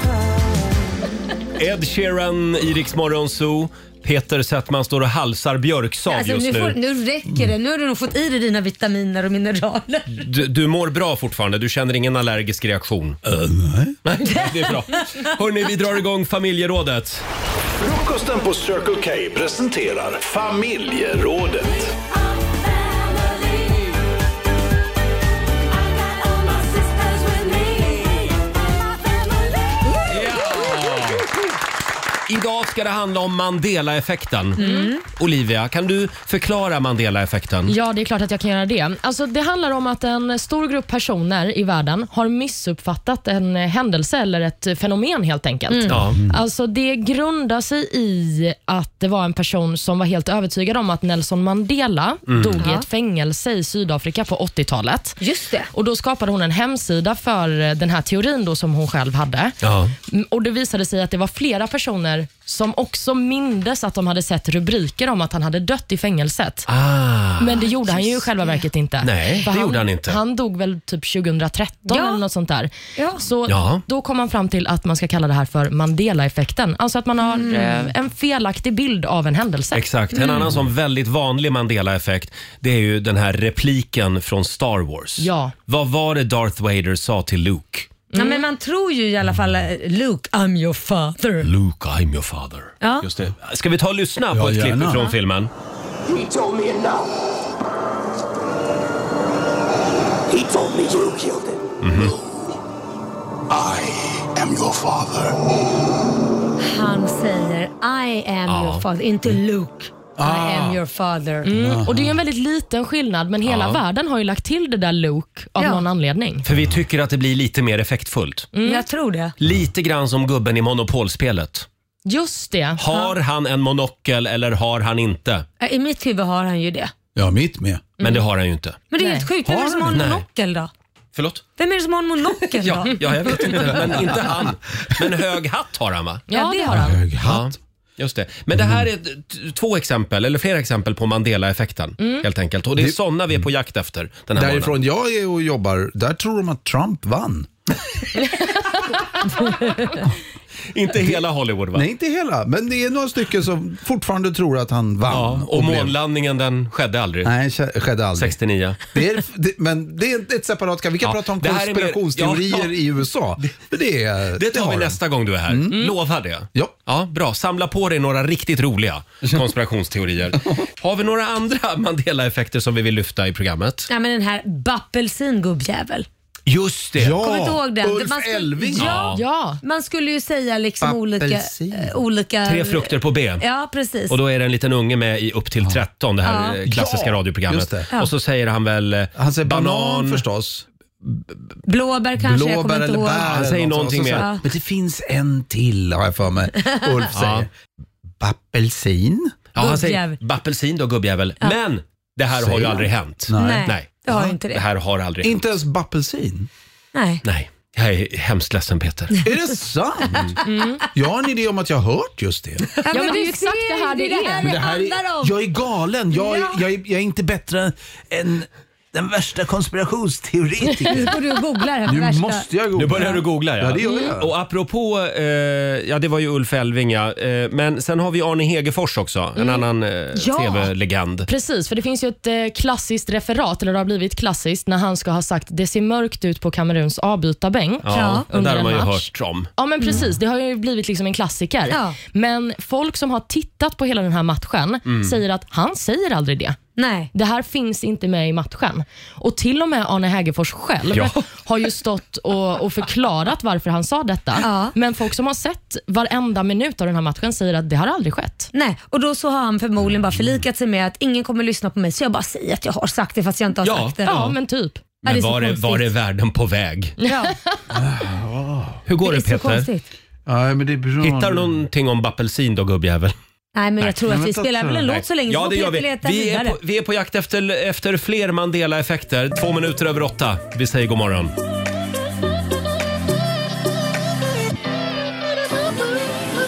Ed Sheeran, Iriks Morgonzoo. Peter Settman står och halsar björksav Alltså, just nu, nu. får, nu räcker det. Nu har du nog fått i dig dina vitaminer och mineraler. Du, du mår bra fortfarande, du känner ingen allergisk reaktion? nej. Nej, det är bra. Hörni, vi drar igång familjerådet. Frukosten på Circle K presenterar familjerådet. Idag ska det handla om Mandela-effekten. Olivia, kan du förklara Mandela-effekten? Ja, det är klart att jag kan göra det. Alltså, det handlar om att en stor grupp personer i världen har missuppfattat en eh, händelse eller ett eh, fenomen helt enkelt. Ja. Alltså Det grundar sig i att det var en person som var helt övertygad om att Nelson Mandela Mm. dog i ett fängelse i Sydafrika på 80-talet. Just det. Och Då skapade hon en hemsida för eh, den här teorin då som hon själv hade. Ja. Mm, Och Det visade sig att det var flera personer som också mindes att de hade sett rubriker om att han hade dött i fängelset. Ah. Men det gjorde han ju i själva verket inte. Nej, För det gjorde han inte. Han dog väl typ 2013 Ja. eller något sånt där. Ja. Så Ja. då kom man fram till att man ska kalla det här för Mandela-effekten. Alltså att man har eh, en felaktig bild av en händelse. Exakt. En annan sån väldigt vanlig Mandela-effekt det är ju den här repliken från Star Wars. Ja. Vad var det Darth Vader sa till Luke? Ja, Mm. men man tror ju i alla fall eh, Luke, I'm your father. Luke, I'm your father. Ja. Just det. Ska vi ta och lyssna på Ja, ett gärna. klipp från filmen? He told me enough. He told me you killed him. I am your father. Mm. Han säger I am your father, inte Luke. Ja, Ah. I am your father. Mm, och Det är en väldigt liten skillnad, men hela Ja. världen har ju lagt till det där Luke av Ja. någon anledning. För vi tycker att det blir lite mer effektfullt. Jag tror det. Lite grann som gubben i monopolspelet. Just det. Har han en monokel eller har han inte? Ja, I mitt huvud har han ju det. Ja, mitt med. Men det har han ju inte. Men det är helt sjukt. Vem är det Har som du? har en Nej. monokel då? Förlåt? Vem är det som har en monokel Ja, då? ja, jag vet inte. Men inte han. Men hög hatt har han va? Ja, det har han. Hög hatt. Ja, just det. Men det här är t- t- två exempel, eller flera exempel på Mandela-effekten helt enkelt. Och det är sådana vi är på jakt efter den här morgonen. Därifrån jag är och jobbar, där tror de att Trump vann. Inte hela Hollywood va? Nej, inte hela, men det är några stycken som fortfarande tror att han vann. Ja, och blev- månlandningen den skedde aldrig. Nej, ske- skedde aldrig. 69. Det är, det, men det är ett separat Vi kan Ja, prata om det här är mer- konspirationsteorier ja, ja. i USA. För Det, är- Det tar har vi de. nästa gång du är här. Lovar det. Mm. Ja. ja. Bra. Samla på dig några riktigt roliga konspirationsteorier. Har vi några andra Mandela-effekter som vi vill lyfta i programmet? Ja, men den här Bappelsin gubbjävel. Just det. Kommer du inte ihåg den? Ulf Man skulle- Elving. Ja. Ja. Man skulle ju säga liksom olika, Apelsin. eh, olika... Tre frukter på B. Ja, precis. Och då är det en liten unge med i Upp till 13, det här Ja. eh, klassiska Ja, radioprogrammet. just det. Och så säger han väl eh, Han säger banan, förstås. Blåbär kanske, jag Blåbär kommer inte eller ihåg. bär. Han eller säger något någonting sånt. mer. Så- Ja. Men det finns en till har jag för mig. Ulf Ja. säger. Apelsin? Ja, han säger Gubbjävel. bappelsin då, gubbjävel. Men det här har Säger ju han? aldrig hänt. Nej, Nej. jag har inte Det det. här har aldrig hänt. Inte ens bappelsin? Nej. Nej, jag är hemskt ledsen Peter. Är det sant? Mm. Jag har en idé om att jag har hört just det. Ja, men det är ju du exakt ser, det här det är. här Men det handlar om. jag är galen. Jag, Ja. jag, är, jag är inte bättre än den värsta konspirationsteoretikern. Nu går du och googlar här på Nu värsta. måste jag googla. Nu börjar du googla ja. Ja, Mm. det gör jag. Och apropå, eh, ja det var ju Ulf Elving ja. Eh, men sen har vi Arne Hegerfors också, en annan eh, Mm. Ja. tv-legend. Precis, för det finns ju ett eh, klassiskt referat, eller det har blivit klassiskt, när han ska ha sagt “Det ser mörkt ut på Kameruns avbytarbänk”. Ja, Ja. den där Under har en man ju match. hört om. Ja men precis, det har ju blivit liksom en klassiker. Ja. Men folk som har tittat på hela den här matchen Mm. säger att han säger aldrig det. Nej. Det här finns inte med i matchen. Och till och med Arne Hägerfors själv Ja. har ju stått och, och förklarat varför han sa detta. Ja. Men folk som har sett varenda minut av den här matchen säger att det har aldrig skett. Nej, och då så har han förmodligen bara förlikat sig med att ingen kommer lyssna på mig så jag bara säger att jag har sagt det fast jag inte har Ja. sagt det. Ja, men typ. Ja, Men det är så var, är, konstigt. var är världen på väg? Ja, Hur går det det, är så Peter? konstigt. Ja, men det är bra. Hittar du någonting om Bappelsin då gubbjävel? Nej, men jag tror att Men vi vänta, spelar väl en Nej. låt så länge så ja, får det gör Peter vi. leta Vi är, vidare. på, vi är på jakt efter, efter fler Mandela-effekter. Två minuter över åtta. Vi säger god morgon.